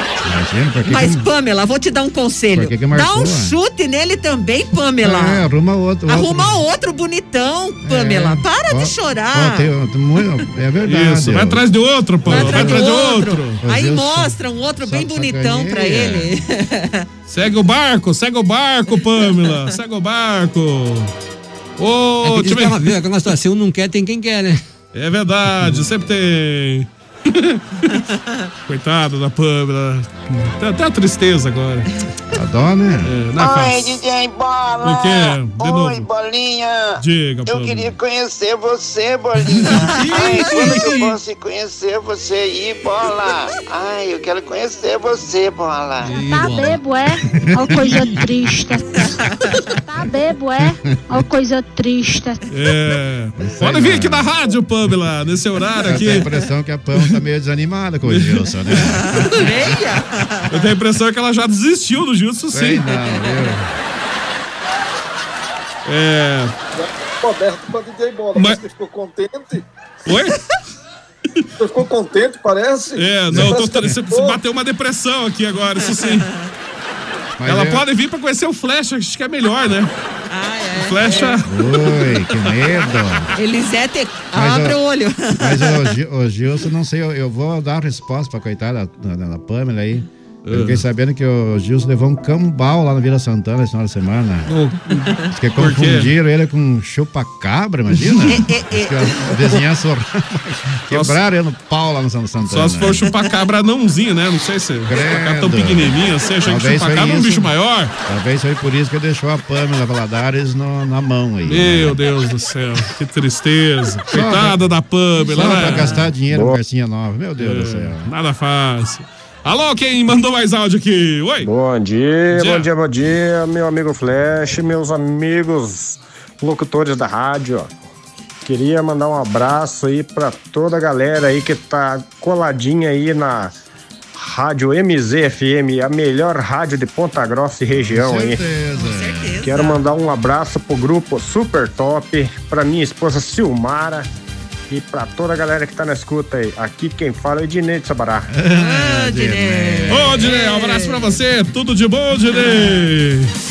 Imagina, pra Mas, Pamela, vou te dar um conselho. Por que que Dá marcou, um é? chute nele também, Pamela. É, arruma outro. Arruma outro bonitão, Pamela. Para de chorar. Ó, tem- tem muito- é verdade. Isso, vai atrás de outro, pô. Tá. Vai atrás, de outro. Aí mostra um outro bem bonitão pra ele. Segue o barco, segue o barco, Pamela. segue o barco. É Ô, que diz time- aquela- viu, aquela situação, não quer, tem quem quer, né? É verdade, sempre tem. Coitado da Pamela. Tem até a tristeza agora. A dó, né? É, não é Oi, fácil. DJ Bola! O quê? De Oi, novo. Bolinha! Diga, Eu Pamela. queria conhecer você, Bolinha! Ai, como é que eu posso conhecer você aí, Bola? Ai, eu quero conhecer você, Bola! Tá bebo, é? Ó, coisa triste. Tá bebo, é? Ó, coisa triste. É. Pode vir aqui na rádio, Pamela, nesse horário Eu aqui. tenho a impressão que a Pão tá meio desanimada com o Gilson, né? Eu tenho a impressão que ela já desistiu do Gilson, sim. Sei não, É. Roberto pra DJ Bola, Mas- mas... você ficou contente? Oi? Você ficou contente, parece? É, não, eu tô, você bateu uma depressão aqui agora, isso sim. Mas ela é- pode vir pra conhecer o Flash, acho que é melhor, né? flecha. Ui, que medo. Elisete, Mas é abre eu- o olho. Mas o, Gi- o Gilson, não sei, eu, eu vou dar uma resposta pra coitada da, da, da Pamela aí. É. Eu fiquei sabendo que o Gilson levou um cambal lá na Vila Santana esse final de semana. Diz que Por quê? confundiram ele com um chupa-cabra, imagina? É, Diz que a vizinhança quebraram ele no pau lá no Santa Santana. Só se for chupacabra anãozinho, né? Não sei se chupacabra tão pequenininho assim. Achei que Talvez foi chupacabra é um isso. bicho maior. Talvez foi por isso que deixou a Pamela Valadares no- na mão aí. né? Meu Deus do céu, que tristeza. Coitada da Pamela. Só né? pra gastar dinheiro com Garcinha Nova. Meu Deus do É, céu. Nada fácil. Alô, quem mandou mais áudio aqui? Oi? Bom dia, Dia. bom dia, bom dia, meu amigo Flash, meus amigos locutores da rádio. Queria mandar um abraço aí pra toda a galera aí que tá coladinha aí na Rádio MZFM, a melhor rádio de Ponta Grossa e região aí. Quero mandar um abraço pro grupo Super Top, pra minha esposa Silmara e pra toda a galera que tá na escuta aí. Aqui quem fala é o Dinei de Sabará. Ô, Dinei, um abraço pra você. Tudo de bom, Dinei?